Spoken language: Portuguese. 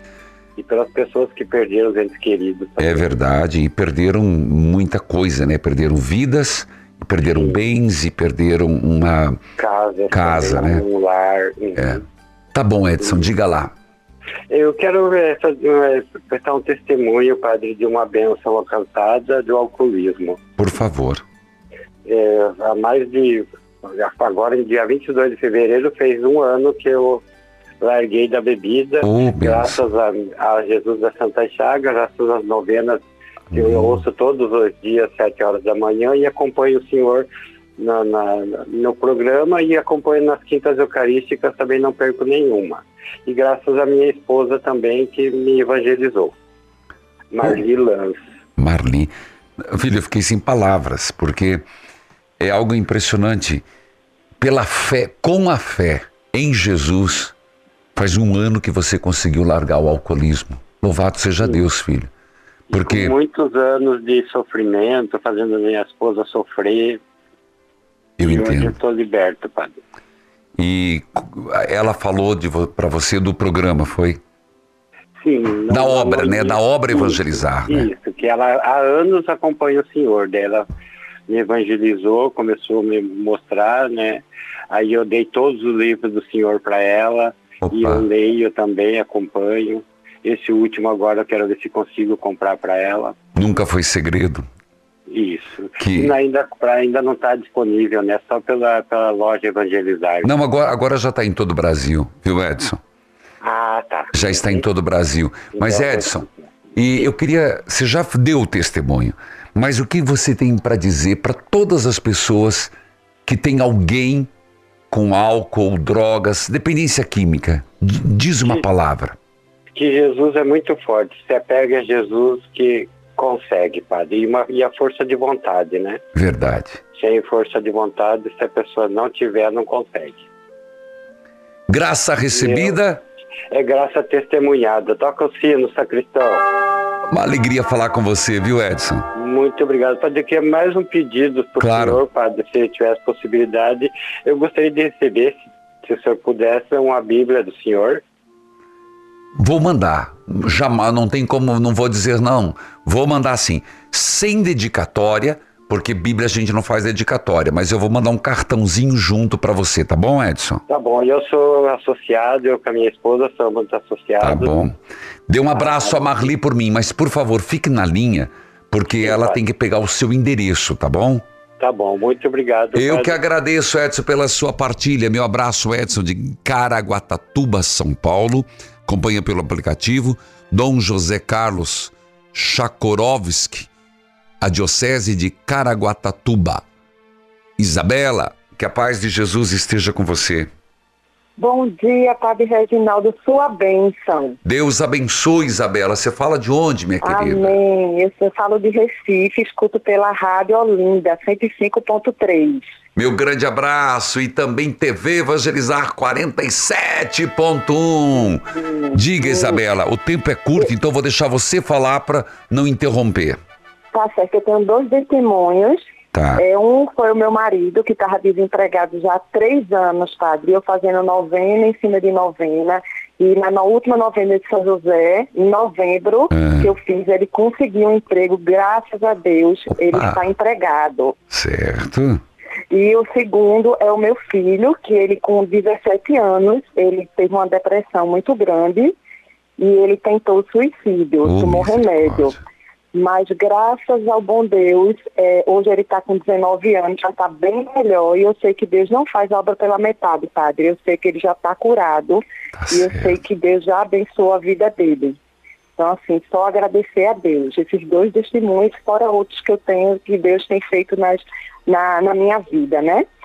E pelas pessoas que perderam os entes queridos. É verdade. E perderam muita coisa, né? Perderam vidas, perderam bens e perderam uma Casa. casa, né? Um lar. É. Tá bom, Edson, diga lá. Eu quero é, fazer, é, prestar um testemunho, padre, de uma bênção alcançada do alcoolismo. Por favor. É, há mais de. Agora, dia 22 de fevereiro, fez um ano que eu larguei da bebida, Oh, graças a, a Jesus da Santa Chaga, graças às novenas eu ouço todos os dias, sete horas da manhã, e acompanho o senhor na, na- no programa e acompanho nas quintas eucarísticas, também não perco nenhuma. E graças à minha esposa também, que me evangelizou, Marli Lance. Marli. Filho, eu fiquei sem palavras, porque é algo impressionante. Pela fé, com a fé em Jesus, faz um ano que você conseguiu largar o alcoolismo. Louvado seja Deus, filho. Porque Com muitos anos de sofrimento, fazendo minha esposa sofrer. Eu e hoje entendo. eu estou liberto, padre. E ela falou pra você do programa, foi? Sim. Da obra, né? Da obra Isso, evangelizar, né? Isso, que ela há anos acompanha o senhor dela. Me evangelizou, começou a me mostrar, né? Aí eu dei todos os livros do senhor para ela. E eu leio também, acompanho. Esse último agora eu quero ver se consigo comprar para ela. Nunca foi segredo. Isso. Que- E ainda, ainda não está disponível, né? Só pela, pela loja Evangelizar. Não, agora, agora já está em todo o Brasil, viu, Edson? Ah, tá. Já está em todo o Brasil. Mas, Então, Edson, e eu queria. Você já deu o testemunho, mas o que você tem para dizer para todas as pessoas que tem alguém com álcool, drogas, dependência química? Diz uma palavra. Que Jesus é muito forte. Se apega a Jesus que consegue, padre. E, uma, e a força de vontade, né? Verdade. Sem força de vontade, se a pessoa não tiver, não consegue. Graça recebida, É graça testemunhada. Toca o sino, sacristão. uma alegria falar com você, viu, Edson? Muito obrigado. Padre, aqui é mais um pedido para o Claro. senhor, padre, se tivesse possibilidade. Eu gostaria de receber, se, se o senhor pudesse, uma Bíblia do senhor. Vou mandar. Jamais, não tem como, não vou dizer não. Vou mandar sim. Sem dedicatória, porque Bíblia a gente não faz dedicatória, mas eu vou mandar um cartãozinho junto para você, tá bom, Edson? Tá bom, eu sou associado, eu com a minha esposa somos associados. Tá bom. Dê um abraço a Marli por mim, mas por favor, fique na linha, porque ela tem que pegar o seu endereço, tá bom? Tá bom, muito obrigado. Eu padre. que agradeço, Edson, pela sua partilha. Meu abraço, Edson, de Caraguatatuba, São Paulo. Acompanha pelo aplicativo. Dom José Carlos Chakorovski, a Diocese de Caraguatatuba. Isabela, que a paz de Jesus esteja com você. Bom dia, Padre Reginaldo, sua bênção. Deus abençoe, Isabela. Você fala de onde, minha querida? Amém. Eu sou- falo de Recife, escuto pela Rádio Olinda, 105.3. Meu grande abraço e também TV Evangelizar 47.1. Diga, Isabela, o tempo é curto, então vou deixar você falar para não interromper. Tá certo, eu tenho dois testemunhos. Tá. É, um foi o meu marido, que estava desempregado já há três anos, padre. Eu fazendo novena em cima de novena. E na, na última novena de São José, em novembro, Ah. que eu fiz, ele conseguiu um emprego, graças a Deus. Ele está empregado. Certo. E o segundo é o meu filho, que ele com 17 anos, ele teve uma depressão muito grande e ele tentou suicídio, Oh, tomou remédio. Mas graças ao bom Deus, é, hoje ele está com 19 anos, já está bem melhor e eu sei que Deus não faz obra pela metade, padre. Eu sei que ele já está curado e eu sei que Deus já abençoou a vida dele. Então, assim, só agradecer a Deus. Esses dois testemunhos, fora outros que eu tenho, que Deus tem feito nas, na, na minha vida, né?